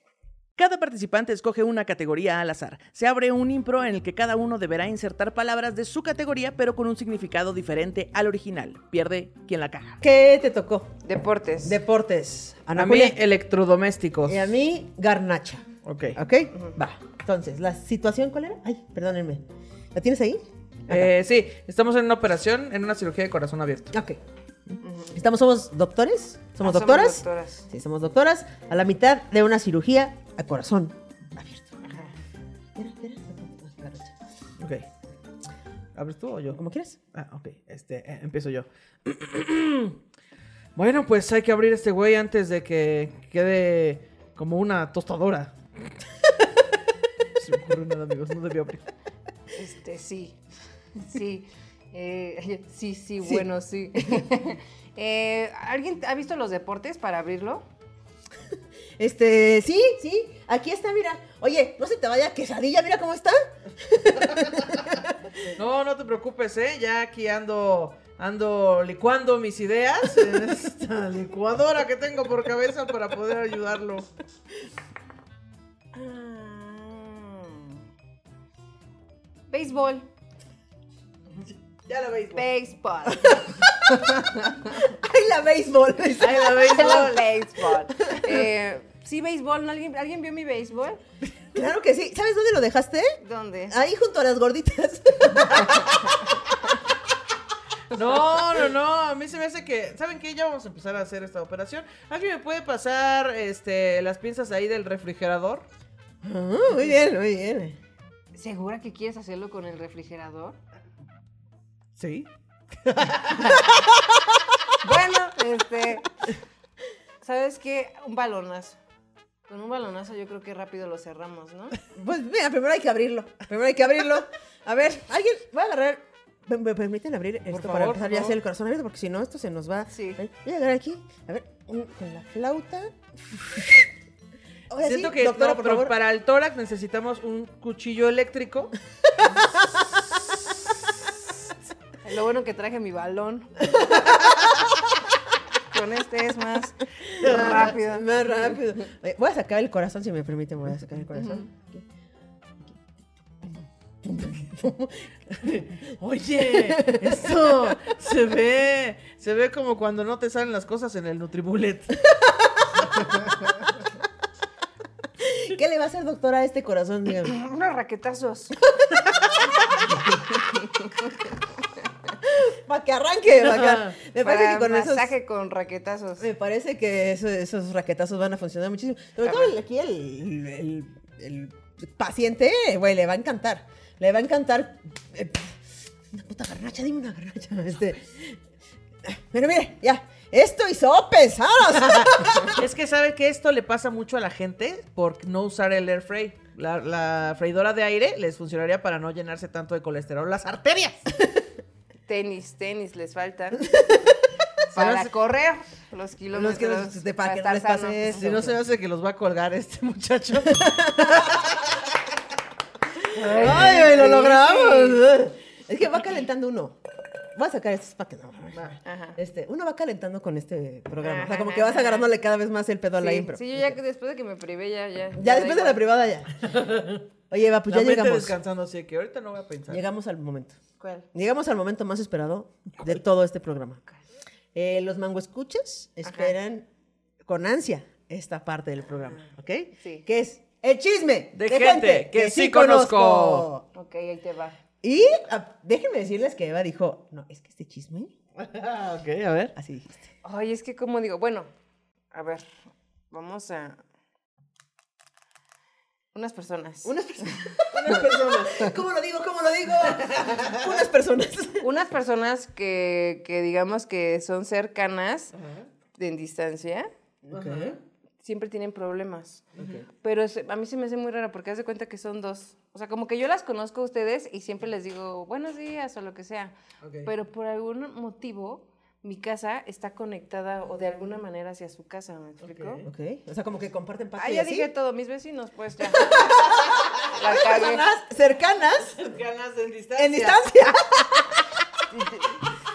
Cada participante escoge una categoría al azar. Se abre un impro en el que cada uno deberá insertar palabras de su categoría, pero con un significado diferente al original. Pierde quien la caja. ¿Qué te tocó? Deportes. Deportes. Ana A mí, Julia. electrodomésticos. Y a mí, garnacha. Ok. ¿Ok? Va. Entonces, ¿la situación cuál era? Ay, perdónenme. ¿La tienes ahí? Eh, sí, estamos en una operación, en una cirugía de corazón abierto. Ok. Estamos, somos doctores. Somos Ah, doctoras. doctoras. Sí, somos doctoras. A la mitad de una cirugía a corazón abierto. Espera, espera. Garnacha. Ok. ¿Abres tú o yo? ¿Cómo quieres? Ah, ok. Este, eh, empiezo yo. bueno, pues hay que abrir este güey antes de que quede como una tostadora. Se me ocurre nada, amigos. No debió abrir. Este, sí. Sí. Eh, sí, sí, bueno, sí. Eh, ¿Alguien ha visto los deportes para abrirlo? Este, sí, sí. Aquí está, mira. Oye, no se te vaya quesadilla, mira cómo está. No, no te preocupes, ¿eh? Ya aquí ando, ando licuando mis ideas en esta licuadora que tengo por cabeza para poder ayudarlo. Ah, Béisbol. Ya la veis, güey. Béisbol. ¡Ay, la béisbol! Ahí la veis, Béisbol. güey. béisbol. Eh, sí, béisbol. ¿No? ¿Alguien, ¿Alguien vio mi béisbol? claro que sí. ¿Sabes dónde lo dejaste? ¿Dónde? Ahí junto a las gorditas. No, no, no, a mí se me hace que, ¿saben qué? Ya vamos a empezar a hacer esta operación. ¿Alguien me puede pasar este las pinzas ahí del refrigerador? Ah, muy bien, muy bien. ¿Segura que quieres hacerlo con el refrigerador? Sí. Bueno, este. ¿Sabes qué? Un balonazo. Con un balonazo yo creo que rápido lo cerramos, ¿no? Pues mira, primero hay que abrirlo. Primero hay que abrirlo. A ver, alguien, voy a agarrar. ¿Me, me permiten abrir esto para favor, empezar por ya a hacer favor. el corazón abierto? Porque si no, esto se nos va. Sí. Voy a agarrar aquí. A ver, un- con la flauta. Ahora Siento sí, que doctora, no, por pero favor. para el tórax necesitamos un cuchillo eléctrico. Lo bueno que traje mi balón. Con este es más rápido. Más rápido. Oye, Voy a sacar el corazón, si me permiten, voy a sacar el corazón. Oye, esto se ve, se ve como cuando no te salen las cosas en el Nutribullet. ¿Qué le va a hacer, doctora, a este corazón? Dígame. Unos raquetazos. Para que arranque. pa' que ar- Me parece Para que con esos... masaje con raquetazos. Me parece que eso- esos raquetazos van a funcionar muchísimo. Sobre todo el- aquí el, el- el paciente, güey, le va a encantar. Le va a encantar. eh, Una puta garnacha, dime una garnacha. Este. Pero mire, ya. Esto y sopes, ¡vámonos! Es que sabe que esto le pasa mucho a la gente por no usar el air fry. La, la freidora de aire les funcionaría para no llenarse tanto de colesterol las arterias. Tenis, tenis les faltan. Pero Para es- correr los kilómetros. kilómetros, de- para que no les estar pase sano. eso. Si no se hace que los va a colgar este muchacho. ¡Ay, güey, lo logramos! Es que va calentando uno. Voy a sacar estos para que no. Ajá. Este, uno va calentando con este programa. O sea, Ajá, como ajá, que vas ajá. agarrándole cada vez más el pedo a la Sí, impro. sí, yo ya que después de que me privé, ya, ya. Ya da después de igual. la privada ya. Oye, Eva, pues la ya mente llegamos. descansando, así que ahorita no voy a pensar. Llegamos al momento. ¿Cuál? Llegamos al momento más esperado de todo este programa. Eh, los mango escuchas esperan con ansia esta parte del programa, ¿ok? Ah, Sí. Que es el chisme De gente que sí conozco. Ok, ahí te va. Y ah, déjenme decirles que Eva dijo, no, es que este chisme, Ah, ok, a ver. así dijiste. Ay, es que como digo, bueno, a ver, vamos a... Unas personas. Unas personas. Unas personas. ¿Cómo lo digo? ¿Cómo lo digo? Unas personas. Unas personas que, que digamos que son cercanas en distancia, siempre tienen problemas. Pero se- a mí se me hace muy raro porque haz de cuenta que son dos. O sea, como que yo las conozco a ustedes y siempre les digo buenos días o lo que sea. Pero por algún motivo mi casa está conectada o de alguna manera hacia su casa, ¿me explico? Ok. O sea, como que comparten parte Ah, y ya así. dije todo, mis vecinos, pues ya. La cagué. Personas cercanas Ganas en distancia. en distancia.